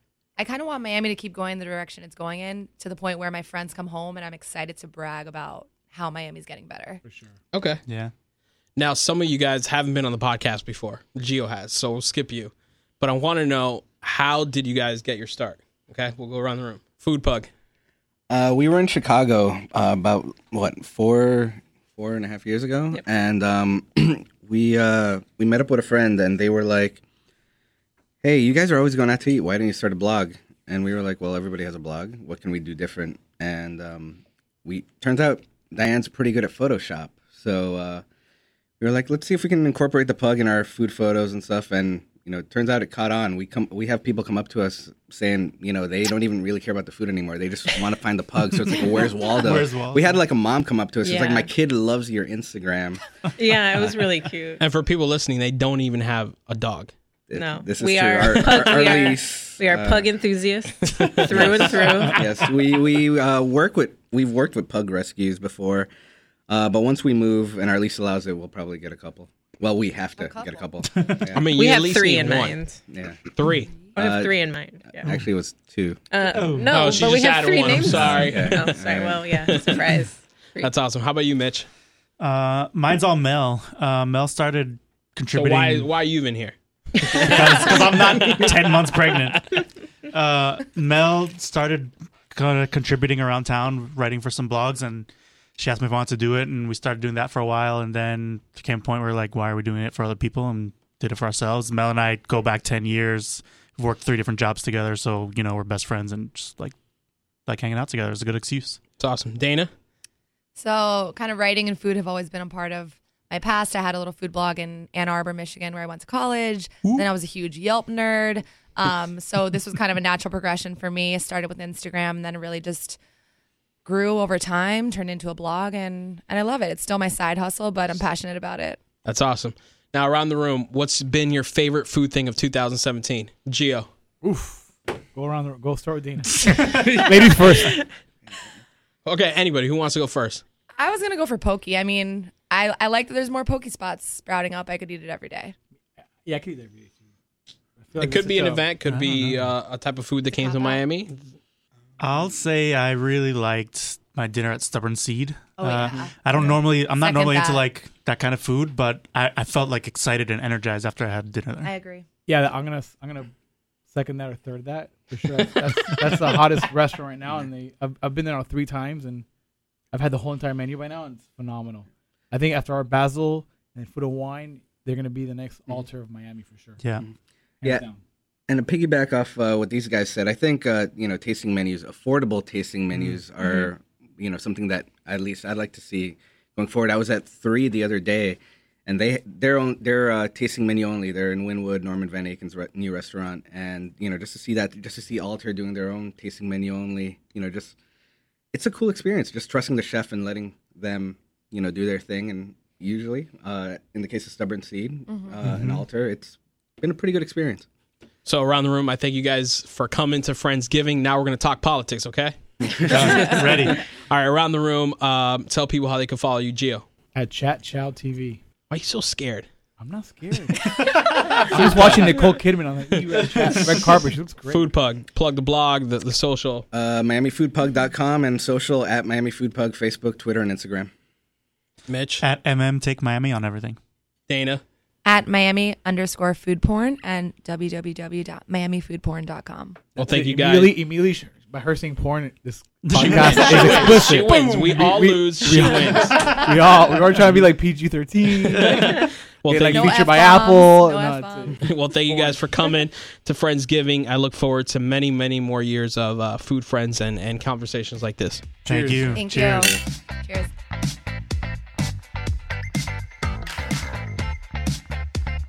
I kind of want Miami to keep going the direction it's going in to the point where my friends come home and I'm excited to brag about how Miami's getting better. Okay. Yeah, Now, some of you guys haven't been on the podcast before. Geo has, so we'll skip you. But I want to know how did you guys get your start? Okay, we'll go around the room. Food pug. Uh, we were in Chicago uh, about what four four and a half years ago, and um, we uh, we met up with a friend, and they were like, "Hey, you guys are always going out to eat. Why don't you start a blog?" And we were like, "Well, everybody has a blog. What can we do different?" And um, we turns out Diane's pretty good at Photoshop, so uh, we were like, "Let's see if we can incorporate the pug in our food photos and stuff." And you know, it turns out it caught on. We come, we have people come up to us saying, you know, they don't even really care about the food anymore. They just want to find the pug. So it's like, "Where's Waldo?" Where's Waldo? We had like a mom come up to us. It's like, Yeah. "My kid loves your Instagram." Yeah, it was really cute. And for people listening, they don't even have a dog. No, this is we true. are Our, pug- our, our we are- lease, We are uh, pug enthusiasts through and through. yes, we we uh, work with we've worked with pug rescues before, uh, but once we move and our lease allows it, we'll probably get a couple. Well, we have to get a couple. I mean, We you at have least three need in one. mind. Yeah, Three. We have Uh, three in mind. Yeah. actually, it was two. Uh, Oh, no, she but we just have added three one. I'm names. sorry. Oh, sorry. Well, yeah. Surprise. That's awesome. How about you, Mitch? uh, mine's all Mel. Uh, Mel So started contributing. why why are you even here? because I'm not 10 months pregnant. Uh, Mel started kind of contributing around town, writing for some blogs, and she asked me if I wanted to do it, and we started doing that for a while, and then it came a point where like, why are we doing it for other people? And did it for ourselves. Mel and I go back 10 years. We've worked three different jobs together, so you know we're best friends, and just like like hanging out together is a good excuse. It's awesome. Dana? So, kind of writing and food have always been a part of my past. I had a little food blog in Ann Arbor, Michigan, where I went to college. Then I was a huge Yelp nerd. Um, so, this was kind of a natural progression for me. I started with Instagram, and then really just grew over time, turned into a blog, and, and I love it. It's still my side hustle, but I'm passionate about it. That's awesome. Now around the room, what's been your favorite food thing of 2017? Geo. Oof. Go around. The, go start with Dana. Ladies first. Okay, anybody who wants to go first? I was gonna go for pokey. I mean, I, I like that there's more pokey spots sprouting up. I could eat it every day. Yeah, I could eat every day. I feel It like could it's be an such a- event, could be uh, a type of food that came to Miami. I'll say I really liked my dinner at Stubborn Seed. Uh, Oh, yeah. I don't normally, I'm not Second normally into that. like that kind of food, but I, I felt like excited and energized after I had dinner there. I agree. Yeah, I'm gonna I'm gonna second that or third that for sure. That's that's, that's the hottest restaurant right now, and they I've, I've been there now three times, and I've had the whole entire menu by now, and it's phenomenal. I think after our Basil and Food and Wine, they're gonna be the next altar of Miami for sure. yeah. Hands Yeah. down. and to piggyback off uh, what these guys said, I think uh, you know tasting menus, affordable tasting menus are you know something that at least I'd like to see going forward. I was at three the other day, and they their own their uh, tasting menu only. They're in Wynwood, Norman Van Aken's re- new restaurant, and you know just to see that, just to see Alter doing their own tasting menu only. You know, just it's a cool experience. Just trusting the chef and letting them you know do their thing. And usually, uh, in the case of Stubborn Seed uh, and Alter, it's been a pretty good experience. So around the room, I thank you guys for coming to Friendsgiving. Now we're going to talk politics, okay? Uh, ready. All right, around the room, um, tell people how they can follow you, Gio. At Chat Chow TV. Why are you so scared? I'm not scared. so he's watching Nicole Kidman on the E EU red, chat- red carpet. She looks great. Food Pug, plug the blog, the, the social. Uh, MiamiFoodPug.com and social at MiamiFoodPug, Facebook, Twitter, and Instagram. Mitch, At MM Take Miami on everything. Dana, At Miami underscore food porn and www.miamifoodporn.com. well, That's thank it. you guys. Immediately, immediately sh- by her seeing porn, this podcast is explicit. She wins. We all lose. She wins. We all we are trying to be like PG thirteen. Well, Get, thank like you. No featured by F-bombs, Apple. no it's- F-bombs. well, thank you guys for coming to Friendsgiving. I look forward to many, many more years of uh, food friends and, and conversations like this. Thank you. Thank Cheers. you. Cheers.